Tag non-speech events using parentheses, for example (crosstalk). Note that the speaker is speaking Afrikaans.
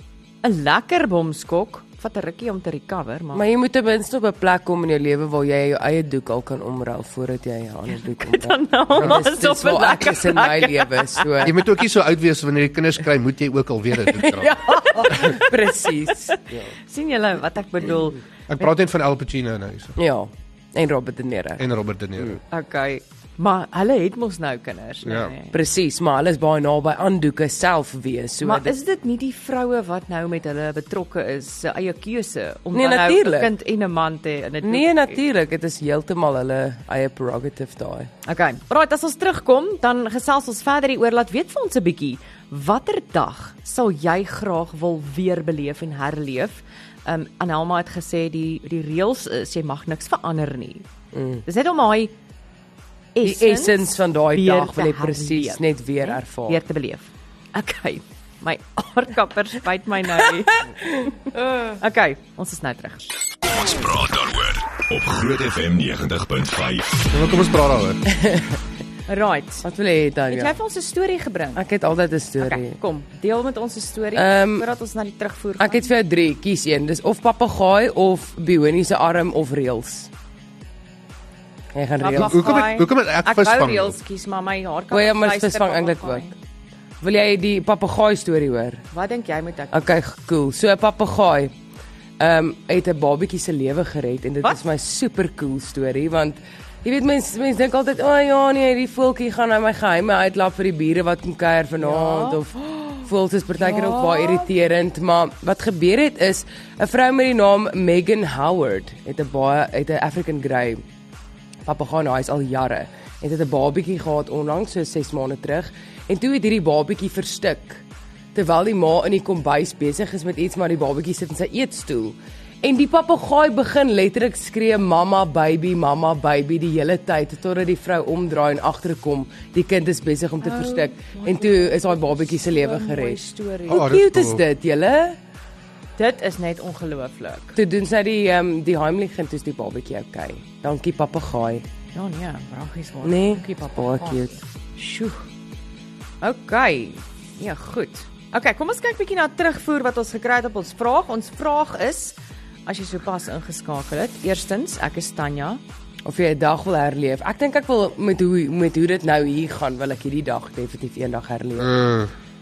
'n Lekker bomskok vat 'n rukkie om te recover, maar Maar jy moet ten minste op 'n plek kom in jou lewe waar jy jou eie doek al kan omruil voordat jy 'n ander doek omruil. nou, Dis- dis waar ek is in my lewe, so Jy (laughs) moet ook nie so oud wees wanneer jy kinders kry, moet jy ook alweer dit (laughs) doen. ja. presies. sien julle wat ek bedoel? Ek praat net van Al Pacino nou so. Ja. En Robert De Niro. En Robert De Niro. Okay. Maar hulle het mos nou kinders, Ja. nee. Presies, maar hulle is baie naby aan doeke self wees. So Maar dit- is dit nie die vroue wat nou met hulle betrokke is se eie keuse om Nee, dan nou 'n natuurlijk. kind en 'n man te hê in 'n Nee, natuurlik, dit is heeltemal hulle eie prerogative daai. Okay. Right, as ons terugkom, dan gesels ons verder hieroor. Laat weet vir ons 'n bietjie watter dag sal jy graag wil weer beleef en herleef? Um Anelma het gesê die die reëls is jy mag niks verander nie. Mm. Dis net om daai Die essence van daai weer dag wil te jy presies herleef, net weer né? ervaar. weer te beleef. Okay. My aardkapper spyt my (laughs) nou. okay, ons is nou terug. Ons praat daaroor op Groot FM 90.5. Nou kom ons praat daaroor. Right. Wat wil jy hê dan? Het jy vir ons 'n storie gebring? Ek het altyd 'n storie. Okay, kom, deel met ons 'n storie Ehm, voordat ons na die terugvoer gaan. Ek het vir jou 3, kies een. Dis of papegaai of Bionie se arm of reels. Jy gaan reels. Nee, Hoekom het- hoekom het ek Ek visvang? wou reels kies, ja, maar my haar kan Oor jy moet luister, visvang maar eintlik papagai. ook. Wil jy die papegaai storie hoor? Wat dink jy moet ek? Okay, cool. So 'n papegaai ehm het 'n babatjie se lewe gered en dit Wat? is my super cool storie want jy weet mense mense dink altyd, "O oh, ja, nee, hierdie voeltjie gaan nou my geheime uitlap vir die bure wat kom kuier vanaand Ja. of voels is partykeer ja. ook baie irriterend, maar wat gebeur het is 'n vrou met die naam Megan Howard het 'n baie het 'n African Grey papegaan hy's al jare. En dit het 'n babatjie gehad onlangs, so 6 maande terug. En toe het hierdie babatjie verstik terwyl die ma in die kombuis besig is met iets, maar die babatjie sit in sy eetstoel. En die papegaai begin letterlik skree mamma baby, mamma baby die hele tyd totdat die vrou omdraai en agterkom die kind is besig om te oh, verstik. En toe is daai babatjie se lewe gered. storie. Oh, Hoe dit is cute is cool. dit, julle? Dit is net ongelooflik. Toe doen sy die ehm um, die heimlich en toe is die babatjie okay. Dankie papegaai. Ja nee, braggies waar. Nee, Dankie, papa. baie cute. Sjoe. Okay. Ja, goed. Okay, kom ons kyk bietjie na terugvoer wat ons gekry het op ons vraag. Ons vraag is as jy sopas ingeskakel het. Eerstens, ek is Tanya. of jy 'n dag wil herleef. Ek dink ek wil met hoe met hoe dit nou hier gaan, wil ek hierdie dag definitief eendag herleef. Uh,